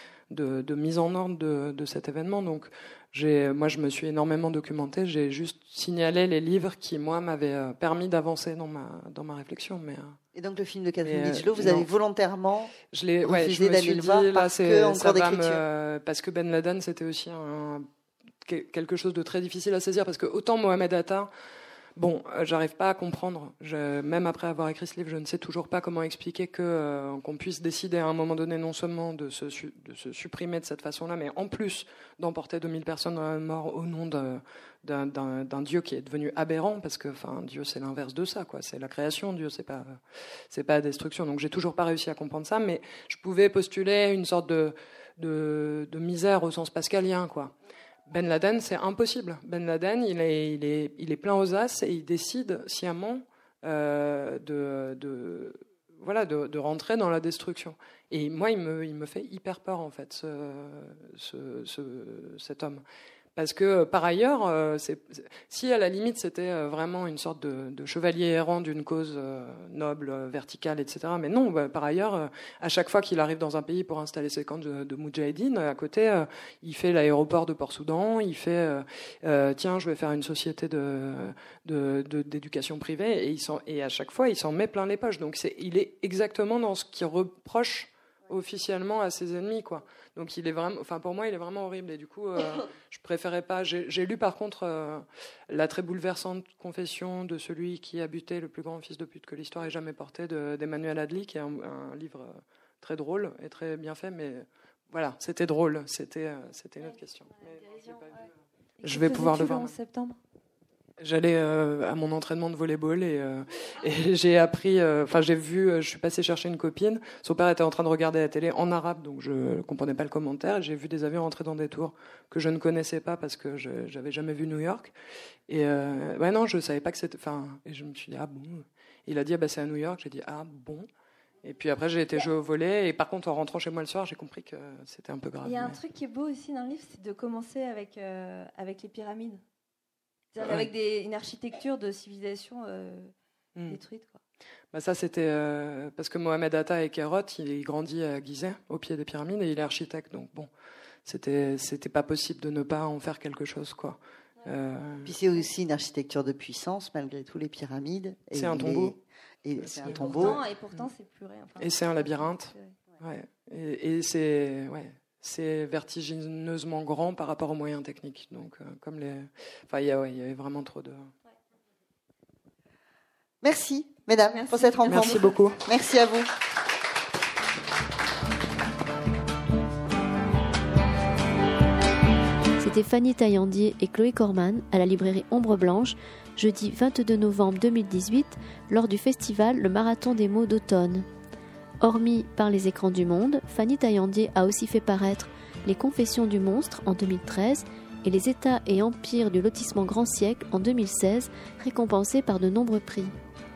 de, de mise en ordre de, de cet événement. Donc, moi, je me suis énormément documenté. J'ai juste signalé les livres qui, moi, m'avaient euh, permis d'avancer dans ma, dans ma réflexion. Mais Et donc le film de Catherine Bigelow, vous non. avez volontairement je l'ai, ouais, je me d'aller suis le dit, là, parce que ça va me- parce que Ben Laden, c'était aussi un, que- quelque chose de très difficile à saisir, parce que autant Mohamed Atta, bon, euh, j'arrive pas à comprendre, même après avoir écrit ce livre, je ne sais toujours pas comment expliquer que, euh, qu'on puisse décider à un moment donné non seulement de se, supprimer de cette façon-là, mais en plus d'emporter 2000 personnes dans la mort au nom d'un, Dieu qui est devenu aberrant, parce que enfin, Dieu c'est l'inverse de ça, quoi. c'est la création, Dieu c'est pas, c'est pas la destruction. Donc j'ai toujours pas réussi à comprendre ça, mais je pouvais postuler une sorte de, de, de misère au sens pascalien, quoi. Ben Laden, c'est impossible. Ben Laden, il est, plein aux as et il décide sciemment euh, de, de, voilà, de, rentrer dans la destruction. Et moi, il me, fait hyper peur, en fait, ce- cet homme. Parce que euh, par ailleurs, euh, si à la limite c'était euh, vraiment une sorte de, chevalier errant d'une cause noble, verticale, etc. Mais non, bah, par ailleurs, à chaque fois qu'il arrive dans un pays pour installer ses camps de, de à côté, il fait l'aéroport de Port-Soudan, il fait tiens, je vais faire une société d'éducation privée, et, à chaque fois, il s'en met plein les poches. Donc il est exactement dans ce qu'il reproche officiellement à ses ennemis, quoi. Donc il est vraiment, enfin pour moi, il est vraiment horrible. Et du coup, euh, je préférais pas. J'ai lu par contre euh, la très bouleversante confession de celui qui a buté le plus grand fils de pute que l'histoire ait jamais porté de- d'Emmanuel Adli, qui est un, un livre euh, très drôle et très bien fait, mais voilà, c'était drôle. C'était euh, c'était une autre question. Mais Je vais pouvoir le voir. en septembre? J'allais euh, à mon entraînement de volleyball et, euh, et j'ai appris, euh, enfin j'ai vu, je suis passé chercher une copine. Son père était en train de regarder la télé en arabe, donc je comprenais pas le commentaire. J'ai vu des avions rentrer dans des tours que je ne connaissais pas parce que je j'avais jamais vu New York. Et ouais non, je savais pas que c'était. Enfin, et je me suis dit ah bon? Il a dit ah bah c'est à New York. J'ai dit ah bon? Et puis après j'ai été jouer au volet et par contre en rentrant chez moi le soir j'ai compris que c'était un peu grave. Il y a un mais- truc qui est beau aussi dans le livre, c'est de commencer avec, euh, avec les pyramides. C'est-à-dire Ouais. avec des, une architecture de civilisation euh, Hmm. détruite. Quoi. Bah ça c'était euh, parce que Mohamed Atta et Kerot, il, grandit à Gizeh, au pied des pyramides, et il est architecte. Donc bon, c'était c'était pas possible de ne pas en faire quelque chose quoi. Euh, Puis c'est aussi une architecture de puissance, malgré tout, les pyramides. Et C'est un tombeau. Et c'est un tombeau. pourtant, et pourtant, c'est plus rien. Enfin, Et c'est un labyrinthe. Ouais. ouais. Et, et c'est ouais, c'est vertigineusement grand par rapport aux moyens techniques. Donc euh, comme les, enfin il y, ouais, avait vraiment trop de. Merci, mesdames, Merci. pour cette rencontre. Merci beaucoup. Merci à vous. C'était Fanny Taillandier et Chloé Corman à la librairie Ombre Blanche, jeudi 22 novembre 2018, lors du festival Le Marathon des mots d'automne. Hormis par les écrans du monde, Fanny Taillandier a aussi fait paraître Les Confessions du monstre en 2013 et Les États et empires du lotissement Grand Siècle en 2016, récompensés par de nombreux prix.